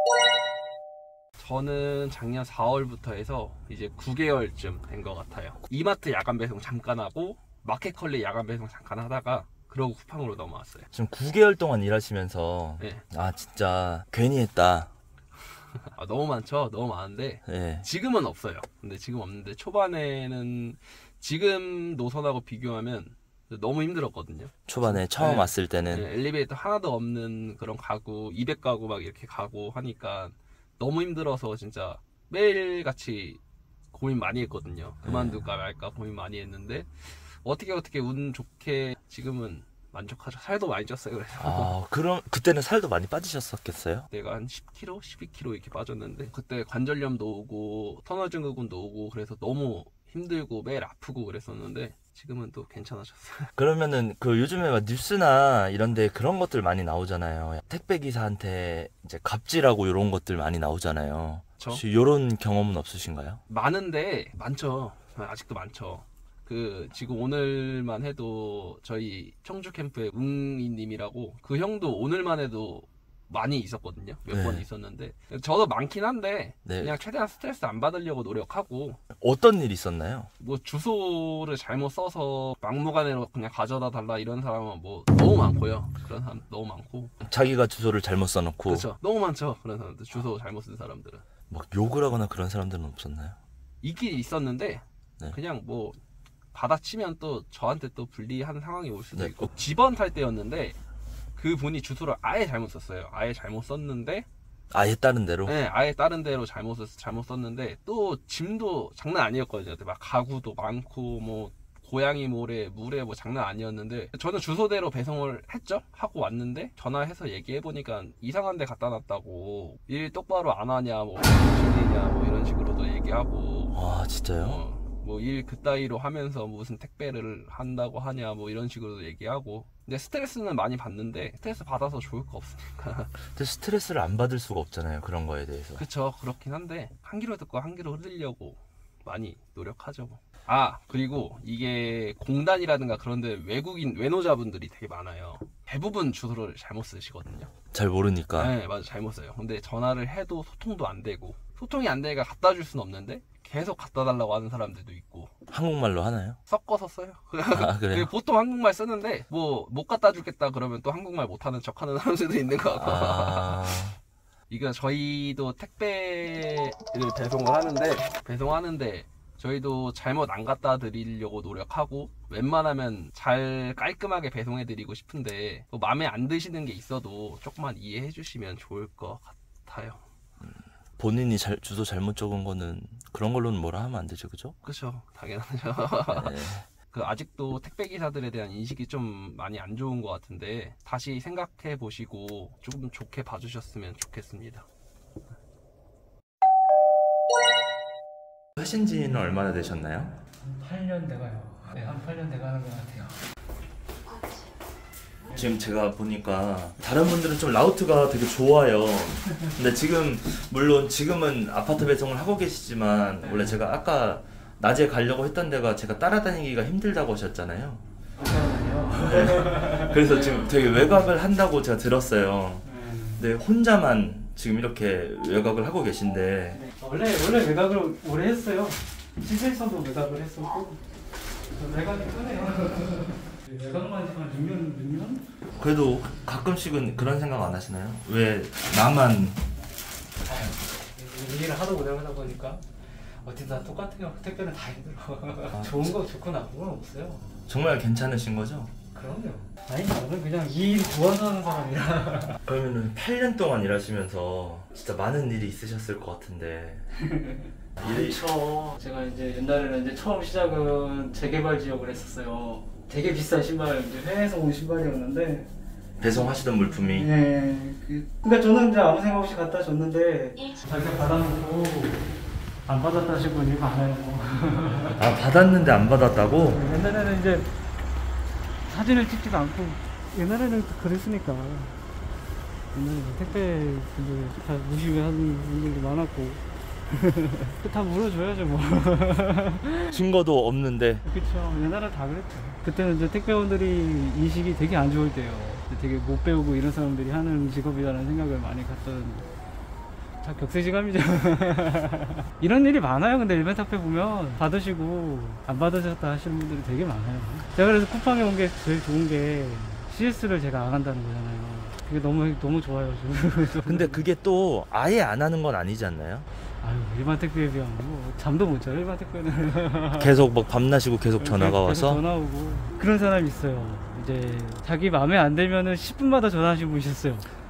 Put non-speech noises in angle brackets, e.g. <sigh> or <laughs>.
저는 작년 4월부터 해서 이제 9개월쯤 된 것 같아요. 이마트 야간 배송 잠깐 하고 마켓컬리 야간 배송 잠깐 하다가 그러고 쿠팡으로 넘어왔어요. 지금 9개월 동안 일하시면서 네. 아 진짜 괜히 했다. <laughs> 아, 너무 많죠? 너무 많은데 예. 지금은 없어요. 근데 지금 없는데 초반에는 지금 노선하고 비교하면 너무 힘들었거든요. 초반에 처음 네. 왔을 때는 네, 엘리베이터 하나도 없는 그런 가구 200가구 막 이렇게 가고 하니까 너무 힘들어서 진짜 매일 같이 고민 많이 했거든요 그만둘까 말까 고민 많이 했는데 어떻게 어떻게 운 좋게 지금은 만족하죠 살도 많이 쪘어요 그래서 아 그럼 그때는 살도 많이 빠지셨었겠어요? 내가 한 10kg, 12kg 이렇게 빠졌는데 그때 관절염도 오고 터널 증후군도 오고 그래서 너무 힘들고 매일 아프고 그랬었는데 지금은 또 괜찮아졌어요 <laughs> 그러면은 그 요즘에 막 뉴스나 이런데 그런 것들 많이 나오잖아요. 택배 기사한테 이제 갑질하고 이런 것들 많이 나오잖아요. 저 혹시 이런 경험은 없으신가요? 많은데 많죠. 아직도 많죠. 그 지금 오늘만 해도 저희 청주 캠프의 웅이님이라고 그 형도 오늘만 해도 많이 있었거든요. 몇 네. 번 있었는데 저도 많긴 한데 네. 그냥 최대한 스트레스 안 받으려고 노력하고 어떤 일 있었나요? 뭐 주소를 잘못 써서 막무가내로 그냥 가져다 달라 이런 사람은 뭐 너무 많고요. 그런 사람 너무 많고 자기가 주소를 잘못 써놓고 그렇죠. 너무 많죠. 그런 사람들 주소 잘못 쓴 사람들은 막 욕을 하거나 그런 사람들은 없었나요? 있긴 있었는데 네. 그냥 뭐 받아치면 또 저한테 또 불리한 상황이 올 수도 네. 있고 집원 탈 때였는데 그 분이 주소를 아예 잘못 썼어요. 아예 잘못 썼는데 아예 다른 대로 네, 아예 다른 데로 잘못 썼, 잘못 썼는데 또 짐도 장난 아니었거든요. 막 가구도 많고 뭐 고양이 모래 물에 뭐 장난 아니었는데 저는 주소대로 배송을 했죠 하고 왔는데 전화해서 얘기해 보니까 이상한 데 갖다 놨다고 일 똑바로 안 하냐 뭐 정신이냐 뭐 이런 식으로도 얘기하고 와 진짜요? 어, 뭐 일 그따위로 하면서 무슨 택배를 한다고 하냐 뭐 이런 식으로도 얘기하고. 근데 스트레스는 많이 받는데 스트레스 받아서 좋을 거 없으니까. <laughs> 근데 스트레스를 안 받을 수가 없잖아요 그런 거에 대해서. 그쵸 그렇긴 한데 한 귀로 듣고 한 귀로 흐르려고 많이 노력하죠 뭐. 아 그리고 이게 공단이라든가 그런데 외국인 외노자분들이 되게 많아요. 대부분 주소를 잘못 쓰시거든요. 잘 모르니까. 네 맞아 잘못 써요. 근데 전화를 해도 소통도 안 되고 소통이 안 되니까 갖다 줄 수는 없는데 계속 갖다 달라고 하는 사람들도 있고. 한국말로 하나요? 섞어서 써요. <laughs> 아 그래요? 보통 한국말 쓰는데 뭐 못 갖다 주겠다 그러면 또 한국말 못하는 척하는 사람들도 있는 것 같고. 아. <laughs> 이거 저희도 택배를 배송을 하는데 배송하는데 저희도 잘못 안 갖다 드리려고 노력하고 웬만하면 잘 깔끔하게 배송해 드리고 싶은데 뭐 마음에 안 드시는 게 있어도 조금만 이해해 주시면 좋을 것 같아요 본인이 잘, 주소 잘못 적은 거는 그런 걸로는 뭐라 하면 안 되죠 그죠? 그렇죠 당연하죠 네. <laughs> 그 아직도 택배 기사들에 대한 인식이 좀 많이 안 좋은 것 같은데 다시 생각해 보시고 조금 좋게 봐주셨으면 좋겠습니다 하신 지는 얼마나 되셨나요? 8년 돼가요. 네, 한 8년 돼가는 것 같아요. 지금 제가 보니까 다른 분들은 좀 라우트가 되게 좋아요. 근데 지금 물론 지금은 아파트 배송을 하고 계시지만 원래 제가 아까 낮에 가려고 했던 데가 제가 따라다니기가 힘들다고 하셨잖아요. 그래서 지금 되게 외곽을 한다고 제가 들었어요. 음, 근데 혼자만 지금 이렇게 외곽을 하고 계신데 네. 원래 원래 외곽을 오래 했어요. 집에서도 외곽을 했었고 외곽이 편해요. 외곽만 지금 한 6년 6년? 그래도 가끔씩은 그런 생각 안 하시나요? 왜 나만 이 일을 하도 오래 하다 보니까 다 똑같아요. 택배는 다 힘들어. <laughs> 좋은 거 좋고 나쁜 건 없어요. 정말 괜찮으신 거죠? 그럼요. 아니 저는 그냥 이일 좋아서 하는 사람이라. <laughs> 그러면은 8년 동안 일하시면서 진짜 많은 일이 있으셨을 것 같은데 <laughs> 일이 그렇죠. 제가 이제 옛날에는 이제 처음 시작은 재개발 지역을 했었어요. 되게 비싼 신발, 이제 해외에서 온 신발이었는데. 배송하시던 물품이 네. 그, 그러니까 저는 이제 아무 생각 없이 갖다 줬는데 자기가 받아놓고 안 받았다 하신 분이 많아요. 아 받았는데 안 받았다고? 옛날에는 이제 사진을 찍지도 않고 옛날에는 또 그랬으니까 옛날에 뭐 택배 분들 다 무시하는 분들도 많았고 <laughs> 다 물어줘야죠 뭐. <laughs> 증거도 없는데. 그쵸. 옛날에 다 그랬죠. 그때는 이제 택배원들이 인식이 되게 안 좋을 때요. 되게 못 배우고 이런 사람들이 하는 직업이라는 생각을 많이 갖던 다 격세지감이죠. 이런 일이 많아요. 근데 일반 택배 보면 받으시고 안 받으셨다 하시는 분들이 되게 많아요. 제가 그래서 쿠팡에 온 게 제일 좋은 게 CS를 제가 안 한다는 거잖아요. 그게 너무 너무 좋아요. 저는. <laughs> 근데 그게 또 아예 안 하는 건 아니지 않나요? 아유 일반 택배에 비하면 뭐 잠도 못 자요 일반 택배는 <laughs> 계속 막 밤낮이고 계속 전화가 계속 와서 전화 오고 그런 사람이 있어요. 이제 자기 마음에 안 들면은 10분마다 전화하시는 분 있었어요.